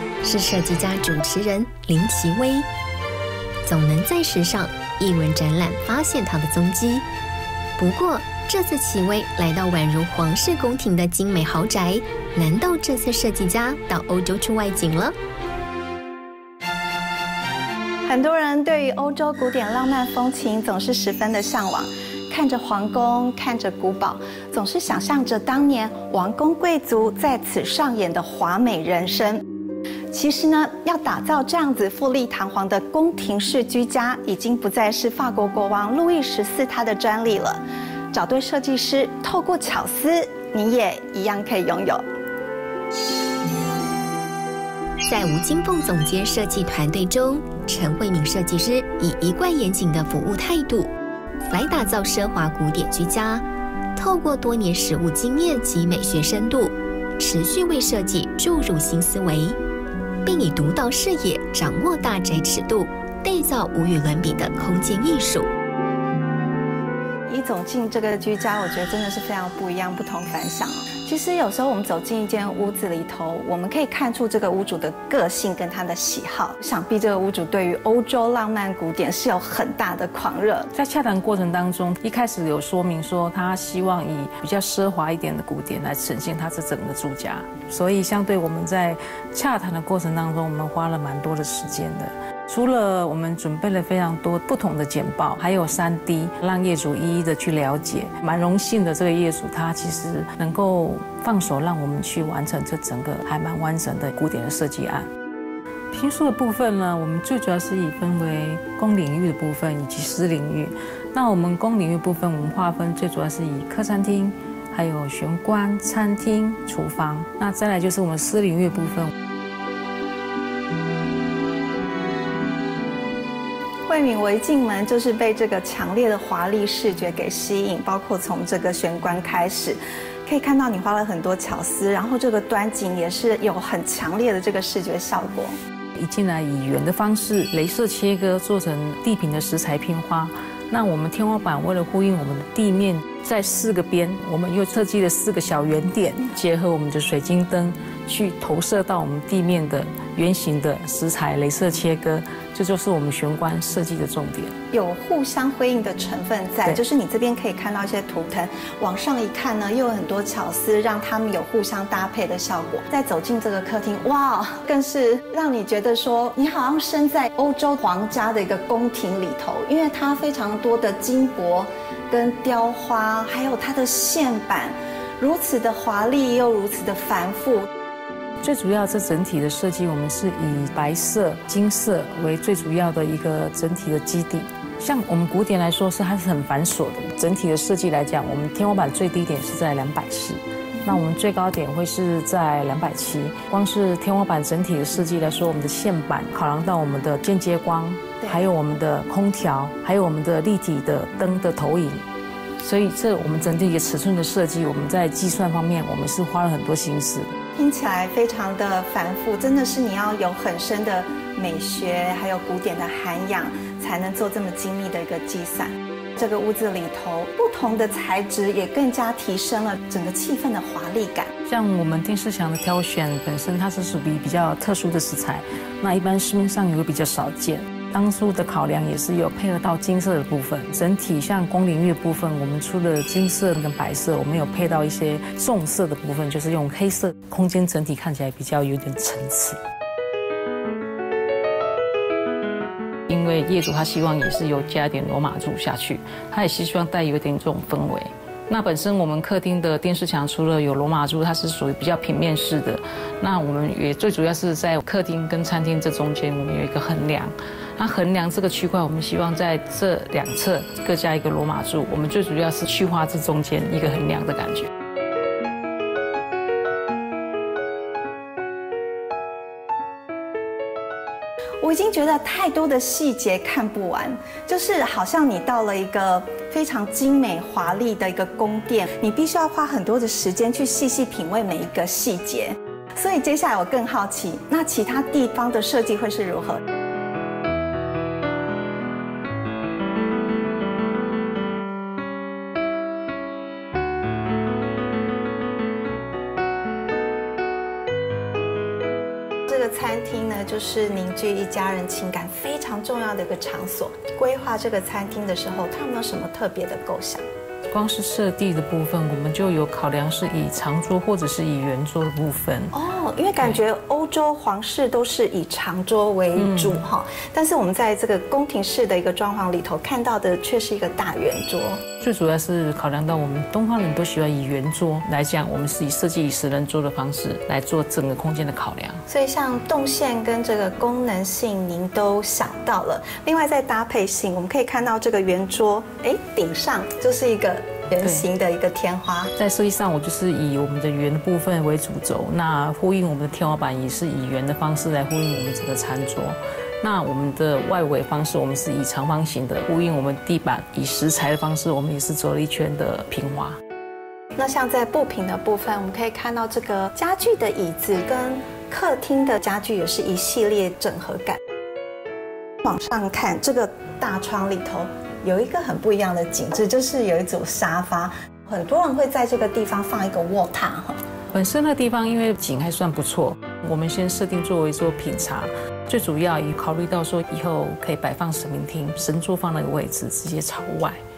是设计家主持人林奇威，总能在时尚艺文展览发现他的踪迹。不过，这次奇威来到宛如皇室宫廷的精美豪宅，难道这次设计家到欧洲去外景了？很多人对于欧洲古典浪漫风情总是十分的向往，看着皇宫，看着古堡，总是想象着当年王公贵族在此上演的华美人生。其实呢，要打造这样子富丽堂皇的宫廷式居家，已经不再是法国国王路易十四他的专利了。找对设计师，透过巧思，你也一样可以拥有。在吴金凤总监设计团队中，陈慧敏设计师以一贯严谨的服务态度，来打造奢华古典居家。透过多年实务经验及美学深度，持续为设计注入新思维，并以独到视野掌握大宅尺度，缔造无与伦比的空间艺术。走进这个居家，我觉得真的是非常不一样、不同凡响。其实有时候我们走进一间屋子里头，我们可以看出这个屋主的个性跟他的喜好。想必这个屋主对于欧洲浪漫古典是有很大的狂热。在洽谈过程当中，一开始有说明说他希望以比较奢华一点的古典来呈现他这整个住家，所以相对我们在洽谈的过程当中，我们花了蛮多的时间的。除了我们准备了非常多不同的简报，还有三 D，让业主一一的去了解。蛮荣幸的，这个业主他其实能够放手让我们去完成这整个还蛮完整的古典的设计案。评书的部分呢，我们最主要是以分为公领域的部分以及私领域。那我们公领域部分，我们划分最主要是以客餐厅、还有玄关、餐厅、厨房。那再来就是我们私领域部分。慧敏，我一进门就是被这个强烈的华丽视觉给吸引，包括从这个玄关开始，可以看到你花了很多巧思，然后这个端景也是有很强烈的这个视觉效果。一进来以圆的方式，镭射切割做成地平的石材拼花。那我们天花板为了呼应我们的地面，在四个边，我们又设计了四个小圆点，结合我们的水晶灯，去投射到我们地面的圆形的石材镭射切割。这就是我们玄关设计的重点，有互相辉映的成分在，就是你这边可以看到一些图腾，往上一看呢，又有很多巧思，让他们有互相搭配的效果。再走进这个客厅，哇，更是让你觉得说，你好像身在欧洲皇家的一个宫廷里头，因为它非常多的金箔跟雕花，还有它的线板，如此的华丽又如此的繁复。最主要，这整体的设计，我们是以白色、金色为最主要的一个整体的基底。像我们古典来说，是它是很繁琐的。整体的设计来讲，我们天花板最低点是在两百四，那我们最高点会是在两百七。光是天花板整体的设计来说，我们的线板考量到我们的间接光，还有我们的空调，还有我们的立体的灯的投影。所以，这我们整体一个尺寸的设计，我们在计算方面，我们是花了很多心思。听起来非常的繁复，真的是你要有很深的美学，还有古典的涵养，才能做这么精密的一个计算。这个屋子里头，不同的材质也更加提升了整个气氛的华丽感。像我们电视墙的挑选本身，它是属于比较特殊的食材，那一般市面上也会比较少见。当初的考量也是有配合到金色的部分，整体像光领域部分，我们除了金色跟白色，我们有配到一些重色的部分，就是用黑色，空间整体看起来比较有点层次。因为业主他希望也是有加一点罗马柱下去，他也希望带有一点这种氛围。那本身我们客厅的电视墙除了有罗马柱，它是属于比较平面式的。那我们也最主要是在客厅跟餐厅这中间，我们有一个横梁。那横梁这个区块，我们希望在这两侧各加一个罗马柱。我们最主要是去化这中间一个横梁的感觉。我已经觉得太多的细节看不完，就是好像你到了一个非常精美华丽的一个宫殿，你必须要花很多的时间去细细品味每一个细节。所以接下来我更好奇，那其他地方的设计会是如何？就是凝聚一家人情感非常重要的一个场所。规划这个餐厅的时候，他有没有什么特别的构想？光是设计的部分，我们就有考量是以长桌或者是以圆桌的部分。哦，因为感觉欧洲皇室都是以长桌为主哈，但是我们在这个宫廷式的一个装潢里头看到的却是一个大圆桌。最主要是考量到我们东方人都喜欢以圆桌来讲，我们是以设计以十人桌的方式来做整个空间的考量。所以像动线跟这个功能性，您都想到了。另外在搭配性，我们可以看到这个圆桌，哎，顶上就是一个圆形的一个天花。在设计上，我就是以我们的圆部分为主轴，那呼应我们的天花板也是以圆的方式来呼应我们整个餐桌。那我们的外围方式，我们是以长方形的呼应我们地板，以石材的方式，我们也是走了一圈的平滑。那像在布品的部分，我们可以看到这个家具的椅子跟客厅的家具也是一系列整合感。往上看，这个大窗里头有一个很不一样的景致，就是有一组沙发，很多人会在这个地方放一个卧榻哈。本身那地方因为景还算不错，我们先设定作为做品茶，最主要也考虑到说以后可以摆放神明厅，神桌放那个位置直接朝外，